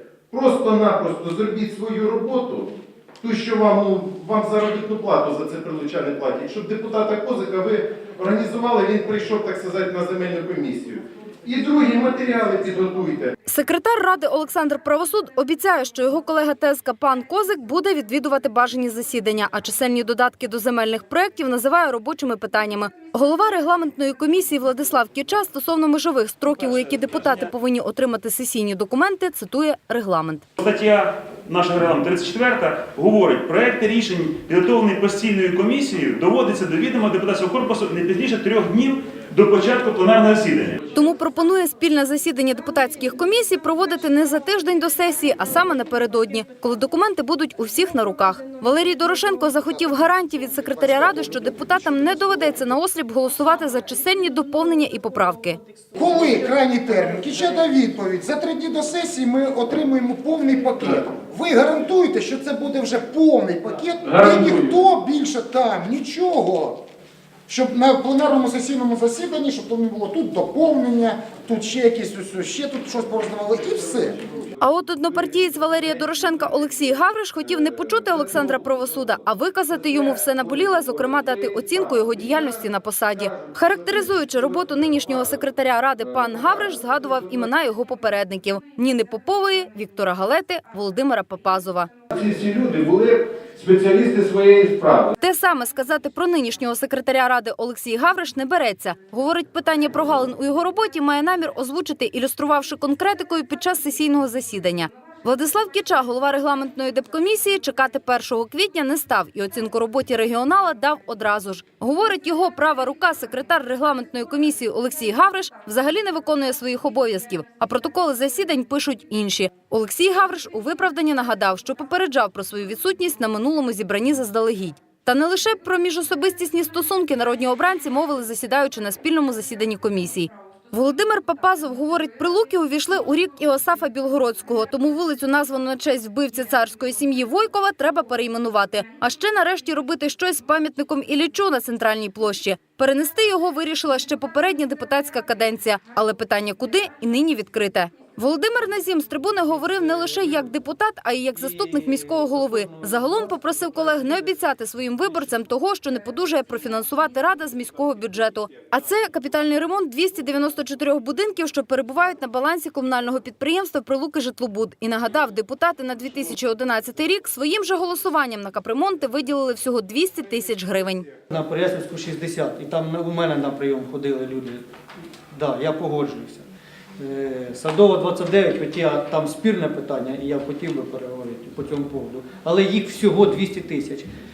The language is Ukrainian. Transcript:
Просто-напросто зробіть свою роботу, ту, що вам, ну, вам заробітну плату за це прилучани платять, щоб депутата Козика ви організували, він прийшов, так сказати, на земельну комісію. І другі матеріали підготуйте. Секретар ради Олександр Правосуд обіцяє, що його колега ТСК пан Козик буде відвідувати бажані засідання, а чисельні додатки до земельних проєктів називає робочими питаннями. Голова регламентної комісії Владислав Кіча стосовно межових строків, у які депутати повинні отримати сесійні документи, цитує регламент. Стаття нашого регламенту 34 говорить, проекти рішень, підготовлені постійною комісією, доводиться до відома депутатського корпусу не пізніше трьох днів до початку пленарного засідання. Тому пропонує спільне засідання депутатських комісій проводити не за тиждень до сесії, а саме напередодні, коли документи будуть у всіх на руках. Валерій Дорошенко захотів гарантій від секретаря ради, що депутатам не доведеться на осліп голосувати за чисельні доповнення і поправки. Коли крайній термін? Кіча дав відповідь. За три дні до сесії ми отримуємо повний пакет. Ви гарантуєте, що це буде вже повний пакет, і ніхто більше там нічого. Щоб на пленарному сесійному засіданні, щоб там не було тут доповнення, тут ще якісь ось, ще тут щось пороздавали, і все. А от однопартієць Валерія Дорошенка Олексій Гавриш хотів не почути Олександра Правосуда, а виказати йому все наболіле, зокрема дати оцінку його діяльності на посаді. Характеризуючи роботу нинішнього секретаря ради, пан Гавриш згадував імена його попередників: Ніни Попової, Віктора Галети, Володимира Папазова. Ці всі люди були спеціалісти своєї справи. Те саме сказати про нинішнього секретаря ради Олексій Гавриш не береться. Говорить, питання про галин у його роботі має намір озвучити, ілюструвавши конкретикою під час сесійного засідання. Владислав Кіча, голова регламентної депкомісії, чекати 1 квітня не став і оцінку роботі регіонала дав одразу ж. Говорить, його права рука, секретар регламентної комісії Олексій Гавриш, взагалі не виконує своїх обов'язків, а протоколи засідань пишуть інші. Олексій Гавриш у виправданні нагадав, що попереджав про свою відсутність на минулому зібранні заздалегідь. Та не лише про міжособистісні стосунки народні обранці мовили, засідаючи на спільному засіданні комісій. Володимир Папазов говорить, прилуки увійшли у рік Іосафа Білгородського, тому вулицю, названу на честь вбивці царської сім'ї Войкова, треба перейменувати. А ще нарешті робити щось з пам'ятником Іллічу на центральній площі. Перенести його вирішила ще попередня депутатська каденція, але питання куди і нині відкрите. Володимир Назім з трибуни говорив не лише як депутат, а й як заступник міського голови. Загалом попросив колег не обіцяти своїм виборцям того, що не подужає профінансувати рада з міського бюджету. А це капітальний ремонт 294 будинків, що перебувають на балансі комунального підприємства Прилуки Житлобуд. І нагадав, депутати на 2011 рік своїм же голосуванням на капремонти виділили всього 200 тисяч гривень. На Переяславську 60, і там у мене на прийом ходили люди. Так, да, я погоджуюся. Е, Садова 29, хоча там спірне питання, і я хотів би переговорити по цьому поводу. Але їх всього 200 тисяч.